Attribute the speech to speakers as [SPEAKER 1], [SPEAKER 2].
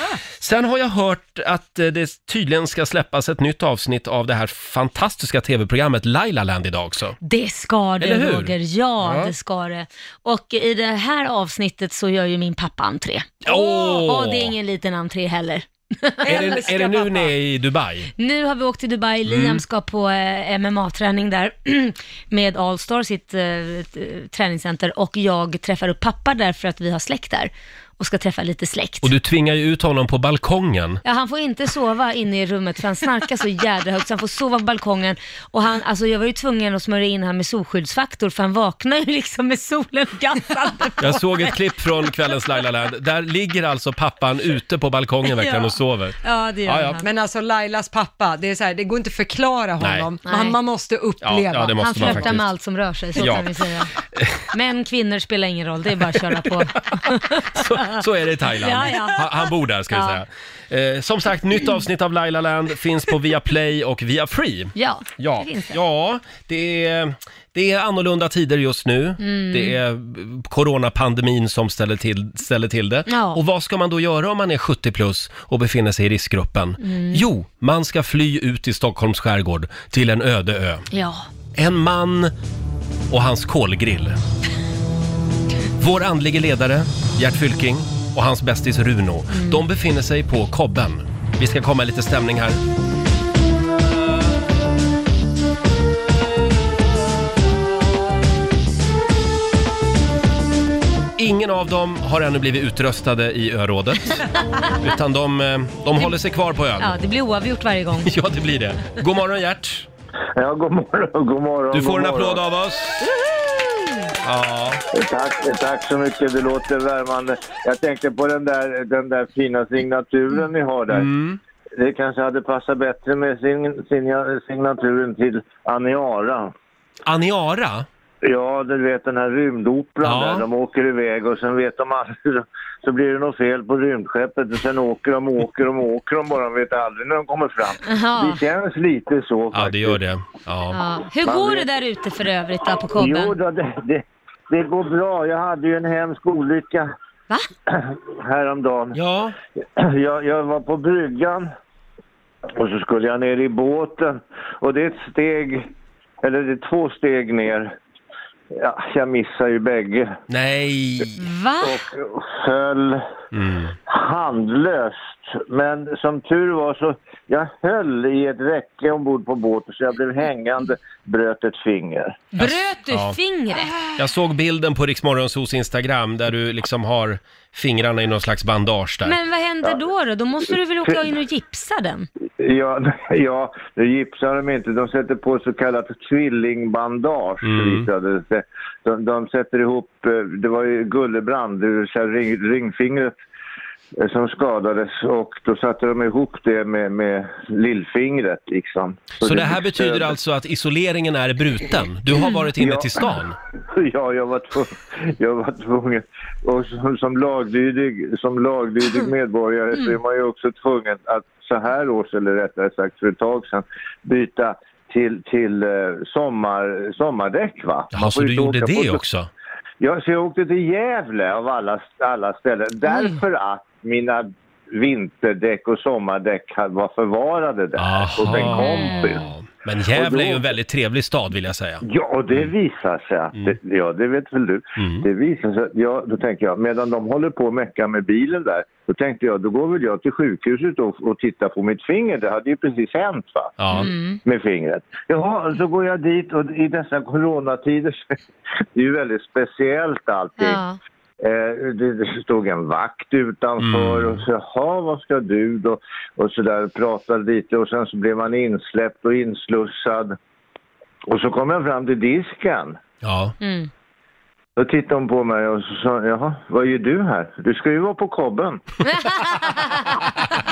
[SPEAKER 1] Sen har jag hört att eh, det tydligen ska släppas ett nytt avsnitt av det här fantastiska tv-programmet Lailaland idag också.
[SPEAKER 2] Det ska det,
[SPEAKER 1] Eller hur?
[SPEAKER 2] Roger. Ja,
[SPEAKER 1] Ja.
[SPEAKER 2] det ska det. Och i det här avsnittet så gör ju min pappa entré.
[SPEAKER 1] Åh!
[SPEAKER 2] Och det är ingen liten entré heller.
[SPEAKER 1] Är det, är det nu
[SPEAKER 3] pappa.
[SPEAKER 1] ni är i Dubai?
[SPEAKER 2] Nu har vi åkt till Dubai,
[SPEAKER 1] Mm.
[SPEAKER 2] Liam ska på eh, MMA-träning där med Allstar, sitt eh, t- träningscenter, och jag träffar upp pappa där för att vi har släkt där och ska träffa lite släkt.
[SPEAKER 1] Och du tvingar ju ut honom på balkongen.
[SPEAKER 2] Ja, han får inte sova inne i rummet för han snarkar så jädra högt så han får sova på balkongen. Och han, alltså jag var ju tvungen att smörja in han med solskyddsfaktor för han vaknar ju liksom med solen gassande på.
[SPEAKER 1] Jag såg ett klipp från kvällens Laila Land. Där ligger alltså pappan ute på balkongen verkligen
[SPEAKER 2] Ja.
[SPEAKER 1] och sover.
[SPEAKER 2] Ja, det gör
[SPEAKER 1] Ja, ja.
[SPEAKER 2] han.
[SPEAKER 3] Men alltså Lailas pappa, det, är så här, det går inte att förklara
[SPEAKER 1] Nej.
[SPEAKER 3] honom.
[SPEAKER 2] Nej.
[SPEAKER 3] Man, man måste uppleva.
[SPEAKER 1] Ja, ja, det måste-
[SPEAKER 2] Han
[SPEAKER 1] man
[SPEAKER 2] flörtar
[SPEAKER 1] faktiskt.
[SPEAKER 2] med allt som rör sig, så
[SPEAKER 1] Ja.
[SPEAKER 2] kan vi säga. Män, kvinnor spelar ingen roll, det är bara att köra på.
[SPEAKER 1] Så, så är det i Thailand.
[SPEAKER 2] Ja, ja.
[SPEAKER 1] Han, han bor där ska vi
[SPEAKER 2] Ja.
[SPEAKER 1] säga. Eh, som sagt, nytt avsnitt av Laila Land finns på Viaplay och via Free.
[SPEAKER 2] Ja,
[SPEAKER 1] Ja,
[SPEAKER 2] det finns det.
[SPEAKER 1] ja det, är, det är annorlunda tider just nu.
[SPEAKER 2] Mm.
[SPEAKER 1] Det är eh, coronapandemin som ställer till, ställer till det.
[SPEAKER 2] Ja.
[SPEAKER 1] Och vad ska man då göra om man är 70 plus och befinner sig i riskgruppen?
[SPEAKER 2] Mm.
[SPEAKER 1] Jo, man ska fly ut i Stockholms skärgård till en öde ö.
[SPEAKER 2] Ja.
[SPEAKER 1] En man och hans kolgrill. Vår andlige ledare, Gert Fylking, och hans bästis Runo. De befinner sig på Kobben. Vi ska komma i lite stämning här. Ingen av dem har ännu blivit utröstade i örådet. utan de, eh, de håller sig kvar på ön.
[SPEAKER 2] ja, det blir oavgjort varje gång.
[SPEAKER 1] Ja, det blir det. God morgon Gert!
[SPEAKER 4] Ja, god morgon, god morgon.
[SPEAKER 1] Du får
[SPEAKER 4] god
[SPEAKER 1] en applåd
[SPEAKER 4] morgon.
[SPEAKER 1] av oss. Ja,
[SPEAKER 4] Tack, tack så mycket, det låter värmande. Jag tänkte på den där, den där fina signaturen ni har där.
[SPEAKER 1] Mm.
[SPEAKER 4] Det kanske hade passat bättre med sin, sin, signaturen till Aniara.
[SPEAKER 1] Aniara.
[SPEAKER 4] Ja, du vet den här rymdoperan
[SPEAKER 1] Ja.
[SPEAKER 4] där, de åker iväg och sen vet de aldrig, så blir det något fel på rymdskeppet och sen åker de, åker de, åker de bara, de vet aldrig när de kommer fram.
[SPEAKER 2] Jaha.
[SPEAKER 4] Det känns lite så
[SPEAKER 1] Ja,
[SPEAKER 4] faktiskt.
[SPEAKER 1] det gör det. Ja.
[SPEAKER 2] Ja. Hur går det där ute för övrigt då på
[SPEAKER 4] Jo,
[SPEAKER 2] kobben?
[SPEAKER 4] då, det, det, det går bra. Jag hade ju en hemsk olycka
[SPEAKER 2] Va?
[SPEAKER 4] häromdagen.
[SPEAKER 1] Ja.
[SPEAKER 4] Jag, jag var på bryggan och så skulle jag ner i båten och det är ett steg, eller det är två steg ner. Ja, jag missade ju bägge
[SPEAKER 1] Nej.
[SPEAKER 2] Va?
[SPEAKER 4] och föll
[SPEAKER 1] Mm.
[SPEAKER 4] handlöst. Men som tur var så jag höll i ett räcke ombord på båten så jag blev hängande, bröt ett finger.
[SPEAKER 2] Bröt du
[SPEAKER 1] Ja.
[SPEAKER 2] fingret?
[SPEAKER 1] Jag såg bilden på Riksmorgonsos Instagram där du liksom har fingrarna i någon slags bandage där.
[SPEAKER 2] Men vad händer då då? Då måste du väl åka in och gipsa den?
[SPEAKER 4] Ja, ja, nu gipsar de inte. De sätter på så kallat tvillingbandage
[SPEAKER 1] Mm.
[SPEAKER 4] visade det sig. De, de sätter ihop, eh, det var ju Gullebrand, det vill säga ring, ringfingret eh, som skadades och då satte de ihop det med, med lillfingret liksom.
[SPEAKER 1] Så det här
[SPEAKER 4] fick
[SPEAKER 1] betyder
[SPEAKER 4] stöd.
[SPEAKER 1] alltså att isoleringen är bruten? Du har varit inne
[SPEAKER 4] Ja.
[SPEAKER 1] till stan?
[SPEAKER 4] Ja, jag var, tvungen, jag var tvungen. Och som, som, laglydig, som
[SPEAKER 1] Mm.
[SPEAKER 4] laglydig medborgare så är man ju också tvungen att så här års, eller rättare sagt för ett tag sedan, byta till, till eh, sommar, sommardäck. Va?
[SPEAKER 1] Jaha,
[SPEAKER 4] Man
[SPEAKER 1] så
[SPEAKER 4] får
[SPEAKER 1] du
[SPEAKER 4] inte
[SPEAKER 1] gjorde
[SPEAKER 4] åka på-
[SPEAKER 1] det också?
[SPEAKER 4] Ja, så jag åkte till Gävle av alla, alla ställen. Därför att mina vinterdäck och sommardäck hade- var förvarade där hos en kompis.
[SPEAKER 1] Aha. Men Gävle är ju
[SPEAKER 4] Och
[SPEAKER 1] en
[SPEAKER 4] då-
[SPEAKER 1] väldigt trevlig stad vill jag säga.
[SPEAKER 4] Ja, och det visar sig att, det, ja det vet väl du,
[SPEAKER 1] Mm.
[SPEAKER 4] det visar sig, att- ja då tänker jag, medan de håller på och mecka med bilen där, då tänkte jag, då går väl jag till sjukhuset och, och tittar på mitt finger, det hade ju precis hänt va,
[SPEAKER 1] Ja.
[SPEAKER 2] Mm.
[SPEAKER 4] med fingret. Jaha, så går jag dit och i dessa coronatider, så- det är ju väldigt speciellt allting.
[SPEAKER 2] Ja.
[SPEAKER 4] Eh, det, det stod en vakt utanför och så jaha, vad ska du då? Och så där pratade lite och sen så blev man insläppt och inslussad. Och så kom jag fram till disken.
[SPEAKER 1] Ja.
[SPEAKER 2] Mm.
[SPEAKER 4] Då tittade hon på mig och så sa jaha, vad gör du här? Du ska ju vara på kobben.